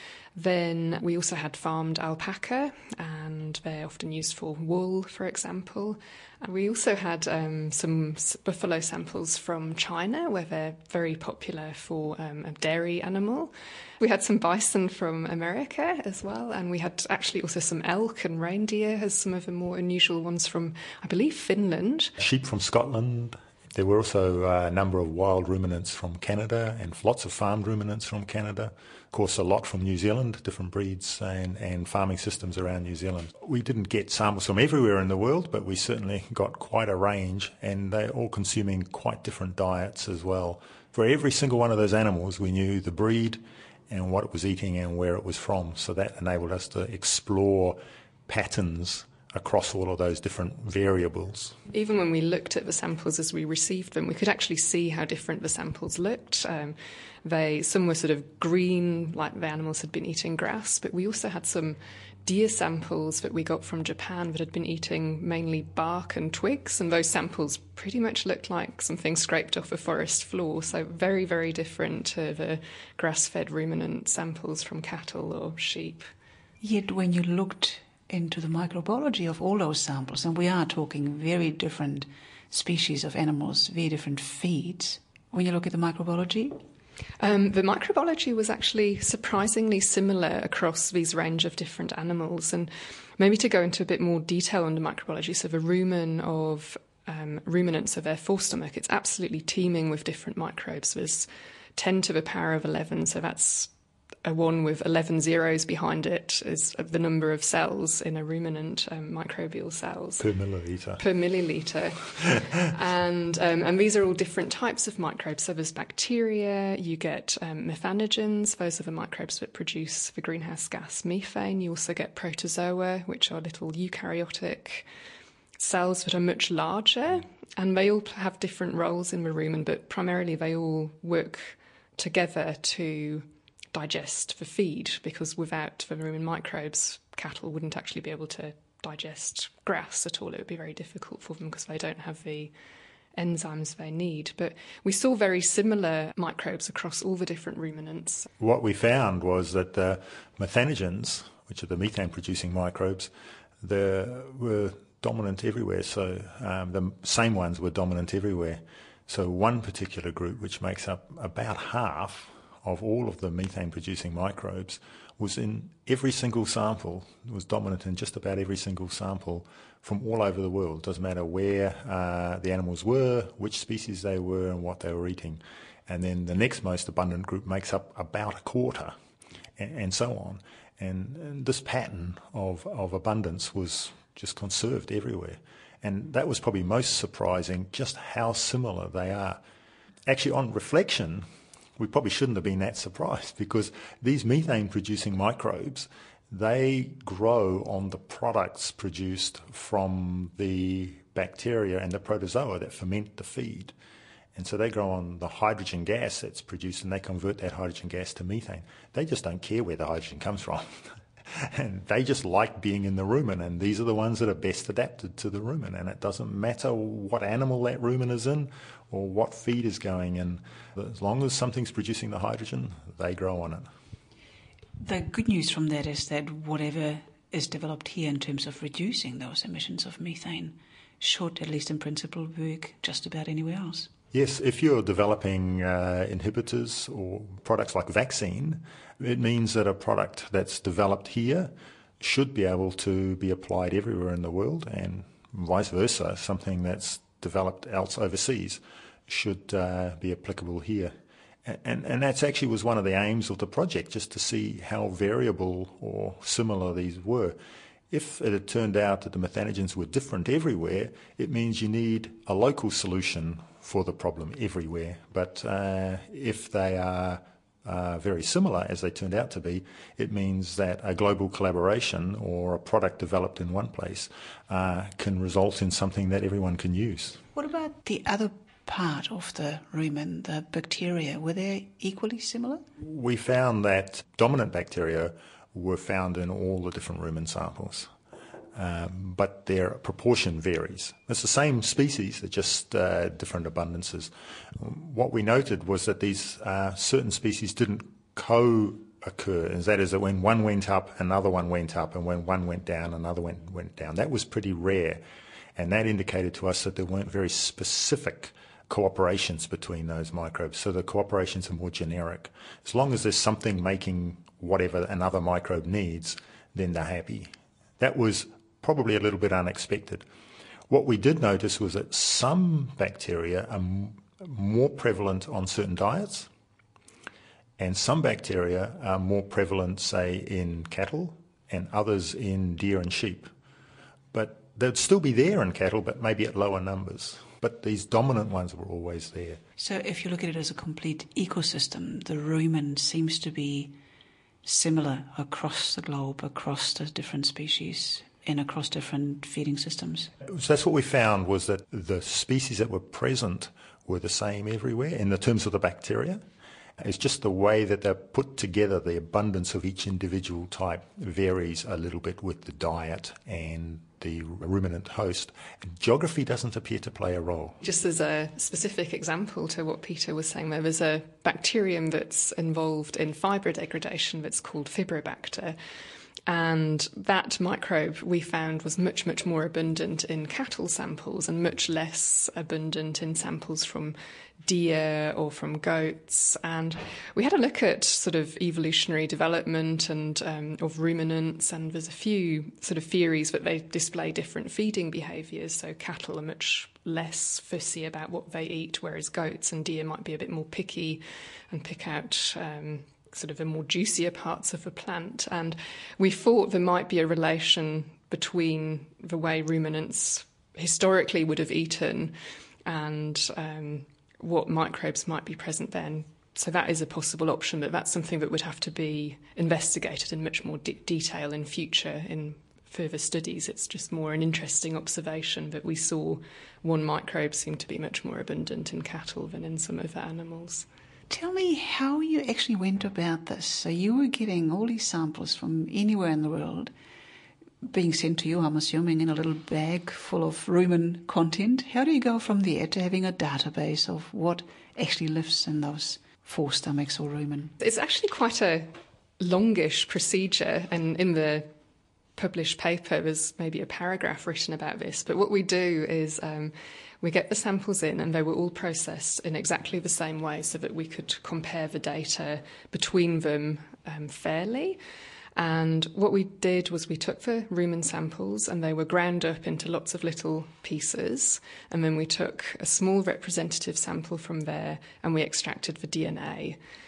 Then we also had farmed alpaca, and they're often used for wool, for example. And we also had um, some buffalo samples from China, where they're very popular for um, a dairy animal. We had some bison from America as well, and we had actually also some elk and reindeer as some of the more unusual ones from, I believe, Finland. Sheep from Scotland. There were also a number of wild ruminants from Canada and lots of farmed ruminants from Canada. Of course, a lot from New Zealand, different breeds and, and farming systems around New Zealand. We didn't get samples from everywhere in the world, but we certainly got quite a range, and they're all consuming quite different diets as well. For every single one of those animals, we knew the breed and what it was eating and where it was from. So that enabled us to explore patterns across all of those different variables. Even when we looked at the samples as we received them, we could actually see how different the samples looked. Um, they some were sort of green, like the animals had been eating grass, but we also had some deer samples that we got from Japan that had been eating mainly bark and twigs, and those samples pretty much looked like something scraped off a forest floor. So very, very different to the grass-fed ruminant samples from cattle or sheep. Yet, when you looked into the microbiology of all those samples, and we are talking very different species of animals, very different feeds. When you look at the microbiology, um, the microbiology was actually surprisingly similar across these range of different animals. And maybe to go into a bit more detail on the microbiology, so the rumen of um, ruminants of their forestomach, it's absolutely teeming with different microbes. There's 10 to the power of 11, so that's a one with 11 zeros behind it is the number of cells in a ruminant um, microbial cells per milliliter. Per milliliter, and um, and these are all different types of microbes. So there's bacteria. You get um, methanogens. Those are the microbes that produce the greenhouse gas methane. You also get protozoa, which are little eukaryotic cells that are much larger, and they all have different roles in the rumen, but primarily they all work together to digest for feed because without the rumen microbes, cattle wouldn't actually be able to digest grass at all. It would be very difficult for them because they don't have the enzymes they need. But we saw very similar microbes across all the different ruminants. What we found was that the methanogens, which are the methane producing microbes, they were dominant everywhere. So um, the same ones were dominant everywhere. So one particular group, which makes up about half of all of the methane producing microbes, was in every single sample, was dominant in just about every single sample from all over the world. Doesn't matter where uh, the animals were, which species they were, and what they were eating. And then the next most abundant group makes up about a quarter, and, and so on. And, and, this pattern of, of abundance was just conserved everywhere. And that was probably most surprising, just how similar they are. Actually, on reflection, we probably shouldn't have been that surprised because these methane producing microbes they grow on the products produced from the bacteria and the protozoa that ferment the feed. And so they grow on the hydrogen gas that's produced and they convert that hydrogen gas to methane. They just don't care where the hydrogen comes from. and they just like being in the rumen, and these are the ones that are best adapted to the rumen. And it doesn't matter what animal that rumen is in or what feed is going in, as long as something's producing the hydrogen, they grow on it. The good news from that is that whatever is developed here in terms of reducing those emissions of methane should, at least in principle, work just about anywhere else. Yes, if you're developing uh, inhibitors or products like vaccine, it means that a product that's developed here should be able to be applied everywhere in the world, and vice versa. Something that's developed else overseas should uh, be applicable here. And, and that's actually was one of the aims of the project, just to see how variable or similar these were. If it had turned out that the methanogens were different everywhere, it means you need a local solution for the problem everywhere. But uh, if they are uh, very similar, as they turned out to be, it means that a global collaboration or a product developed in one place uh, can result in something that everyone can use. What about the other part of the rumen, the bacteria? Were they equally similar? We found that dominant bacteria were found in all the different rumen samples um, but their proportion varies. It's the same species, they're just uh, different abundances. What we noted was that these uh, certain species didn't co occur, and that is that when one went up, another one went up, and when one went down, another went, went down. That was pretty rare, and that indicated to us that there weren't very specific cooperations between those microbes. So the cooperations are more generic. As long as there's something making whatever another microbe needs, then they're happy. That was probably a little bit unexpected. What we did notice was that some bacteria are more prevalent on certain diets, and some bacteria are more prevalent, say, in cattle, and others in deer and sheep. But they'd still be there in cattle, but maybe at lower numbers. But these dominant ones were always there. So, if you look at it as a complete ecosystem, the rumen seems to be similar across the globe, across the different species and across different feeding systems. So that's what we found was that the species that were present were the same everywhere in the terms of the bacteria. It's just the way that they're put together, the abundance of each individual type varies a little bit with the diet and the ruminant host. Geography doesn't appear to play a role. Just as a specific example to what Peter was saying, there was a bacterium that's involved in fibre degradation that's called Fibrobacter and that microbe we found was much, much more abundant in cattle samples and much less abundant in samples from deer or from goats. And we had a look at sort of evolutionary development and um, of ruminants, and there's a few sort of theories that they display different feeding behaviours. So cattle are much less fussy about what they eat, whereas goats and deer might be a bit more picky and pick out. Um, sort of the more juicier parts of the plant. And we thought there might be a relation between the way ruminants historically would have eaten and um, what microbes might be present then. So that is a possible option, but that's something that would have to be investigated in much more de- detail in future in further studies. It's just more an interesting observation that we saw one microbe seem to be much more abundant in cattle than in some other animals. Tell me how you actually went about this. So you were getting all these samples from anywhere in the world being sent to you, I'm assuming, in a little bag full of rumen content. How do you go from there to having a database of what actually lives in those four stomachs or rumen? It's actually quite a longish procedure, and in the published paper there's maybe a paragraph written about this. But what we do is um, we get the samples in, and they were all processed in exactly the same way so that we could compare the data between them um, fairly. And what we did was we took the rumen samples and they were ground up into lots of little pieces. And then we took a small representative sample from there and we extracted the DNA.